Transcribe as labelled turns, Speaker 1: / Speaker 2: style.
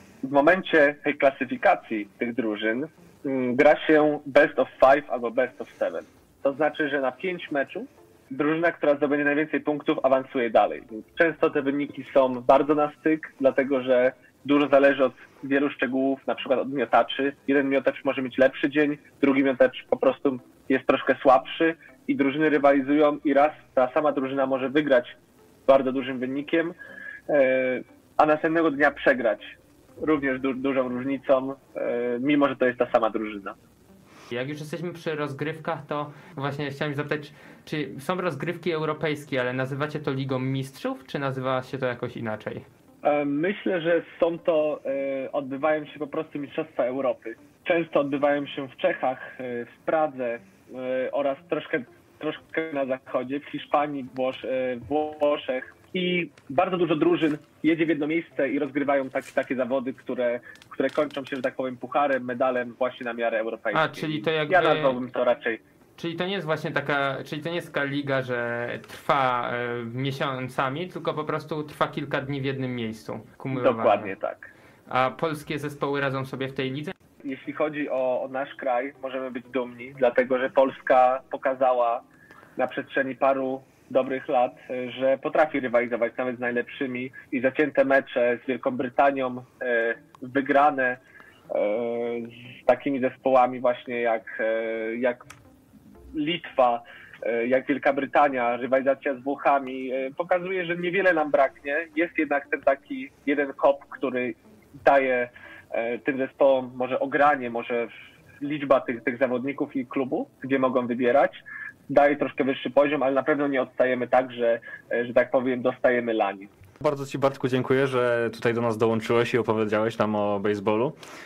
Speaker 1: w momencie tej klasyfikacji tych drużyn mm, gra się best of five albo best of seven. To znaczy, że na pięć meczów drużyna, która zdobędzie najwięcej punktów, awansuje dalej. Często te wyniki są bardzo na styk, dlatego że dużo zależy od wielu szczegółów, na przykład od miotaczy. Jeden miotacz może mieć lepszy dzień, drugi miotacz po prostu jest troszkę słabszy i drużyny rywalizują i raz ta sama drużyna może wygrać bardzo dużym wynikiem, e, a następnego dnia przegrać również du- dużą różnicą, e, mimo że to jest ta sama drużyna.
Speaker 2: Jak już jesteśmy przy rozgrywkach, to właśnie chciałem zapytać, czy są rozgrywki europejskie, ale nazywacie to Ligą Mistrzów, czy nazywa się to jakoś inaczej?
Speaker 1: E, Myślę, że są to, e, odbywają się po prostu Mistrzostwa Europy. Często odbywają się w Czechach, e, w Pradze oraz troszkę, troszkę na zachodzie, w Hiszpanii, Włosz, Włoszech. I bardzo dużo drużyn jedzie w jedno miejsce i rozgrywają tak, takie zawody, które, które kończą się, że tak powiem, pucharem, medalem właśnie na miarę europejską.
Speaker 2: A, czyli to jakby-
Speaker 1: Ja nazwałbym to raczej
Speaker 2: Czyli to nie jest właśnie taka, czyli to nie jest taka liga, że trwa e, miesiącami, tylko po prostu trwa kilka dni w jednym miejscu. Kumulowana.
Speaker 1: dokładnie tak.
Speaker 2: A polskie zespoły radzą sobie w tej lidze?
Speaker 1: jeśli chodzi o, o nasz kraj, możemy być dumni, dlatego że Polska pokazała na przestrzeni paru dobrych lat, e, że potrafi rywalizować nawet z najlepszymi i zacięte mecze z Wielką Brytanią, e, wygrane e, z takimi zespołami właśnie jak, jak Litwa, jak Wielka Brytania, rywalizacja z Włochami, pokazuje, że niewiele nam braknie. Jest jednak ten taki jeden kop, który daje tym zespołom może ogranie, może liczba tych, tych zawodników i klubów, gdzie mogą wybierać, daje troszkę wyższy poziom, ale na pewno nie odstajemy tak, że, e, że tak powiem, dostajemy lani.
Speaker 3: Bardzo Ci Bartku dziękuję, że tutaj do nas dołączyłeś i opowiedziałeś nam o baseballu.